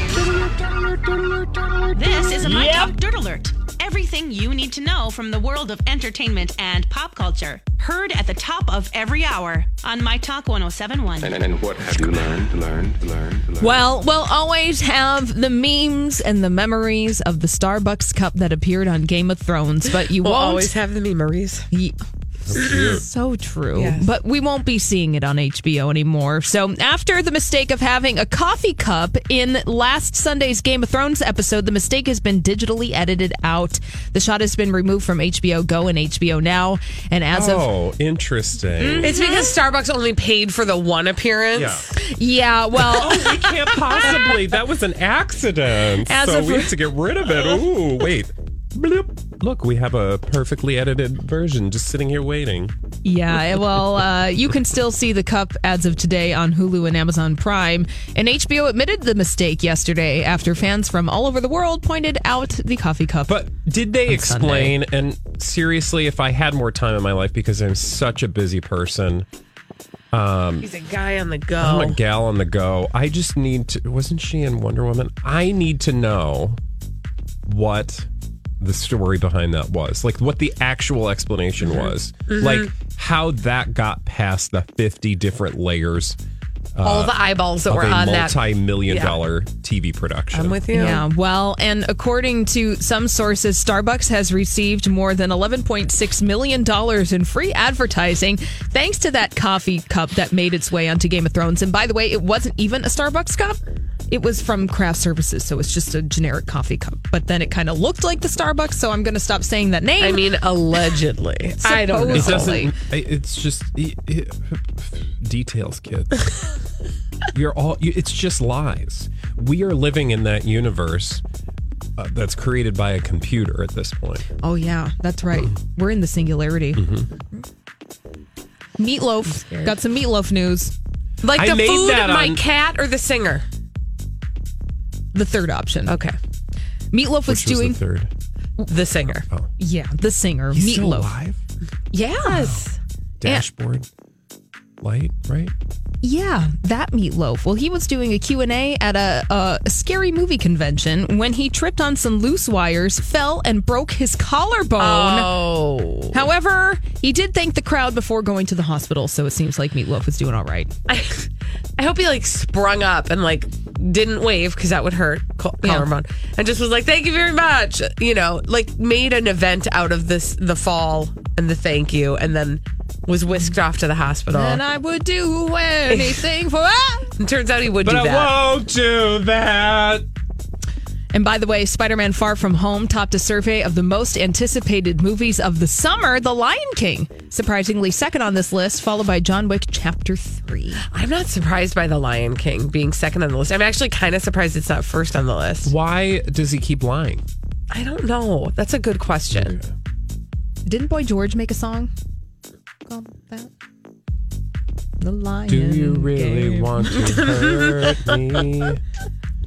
Mike Dirt Alert. Everything you need to know from the world of entertainment and pop culture. Heard at the top of every hour on My Talk 1071. And, and, and what have you learned, learned, learned, learned? Well, we'll always have the memes and the memories of the Starbucks cup that appeared on Game of Thrones, but you We'll won't. always have the memories. Ye- So true. Yes. But we won't be seeing it on HBO anymore. So, after the mistake of having a coffee cup in last Sunday's Game of Thrones episode, the mistake has been digitally edited out. The shot has been removed from HBO Go and HBO Now. And as of. Mm-hmm. Oh, interesting. It's because Starbucks only paid for the one appearance. Yeah. Yeah, Oh, well. We can't possibly. That was an accident. As so of- we have to get rid of it. Ooh, wait. Bloop. Look, we have a perfectly edited version just sitting here waiting. Yeah, well, uh, you can still see the cup ads of today on Hulu and Amazon Prime. And HBO admitted the mistake yesterday after fans from all over the world pointed out the coffee cup. But did they Sunday. explain? And seriously, if I had more time in my life, because I'm such a busy person, He's a guy on the go. I'm a gal on the go. I just need to. Wasn't she in Wonder Woman? I need to know what the story behind that was, like what the actual explanation Mm-hmm. was, like how that got past the 50 different layers All the eyeballs that of were a on that. multi-million Yeah. dollar TV production. I'm with you. Yeah, well, and according to some sources, Starbucks has received more than $11.6 million in free advertising thanks to that coffee cup that made its way onto Game of Thrones. And by the way, it wasn't even a Starbucks cup. It was from Craft Services, so it's just a generic coffee cup. But then it kind of looked like the Starbucks, so I'm going to stop saying that name. I mean, allegedly. I don't know. It Supposedly. doesn't. I- It's just i i details, kids. You're all. You, it's just lies. We are living in that universe uh, that's created by a computer at this point. oh, yeah, that's right. We're in the singularity. Meatloaf. Got some meatloaf news. Like Mm-hmm. I the made food, that my on- cat, or the singer. The third option. Okay, Meatloaf was Which was doing. the third. the singer. Yeah, the singer, He's still Meatloaf. alive. Yes. Dashboard light, right? Yeah, that Meatloaf. Well, he was doing a Q&A at a, a scary movie convention when he tripped on some loose wires, fell and broke his collarbone. Oh, However, he did thank the crowd before going to the hospital, so it seems like Meatloaf was doing all right. I, I hope he like sprung up and like didn't wave because that would hurt col- Yeah. collarbone, and just was like, "Thank you very much." You know, like made an event out of this, the fall and the thank you, and then was whisked off to the hospital. And I would do anything for And turns out he would do that. won't do that. And by the way, Spider Man Far From Home topped a survey of the most anticipated movies of the summer, The Lion King. Surprisingly, second on this list, followed by John Wick Chapter 3. I'm not surprised by The Lion King being second on the list. I'm actually kind of surprised it's not first on the list. Why does he keep lying? I don't know. That's a good question. Didn't Boy George make a song called that? The Lion. Do you really King. want to hurt me?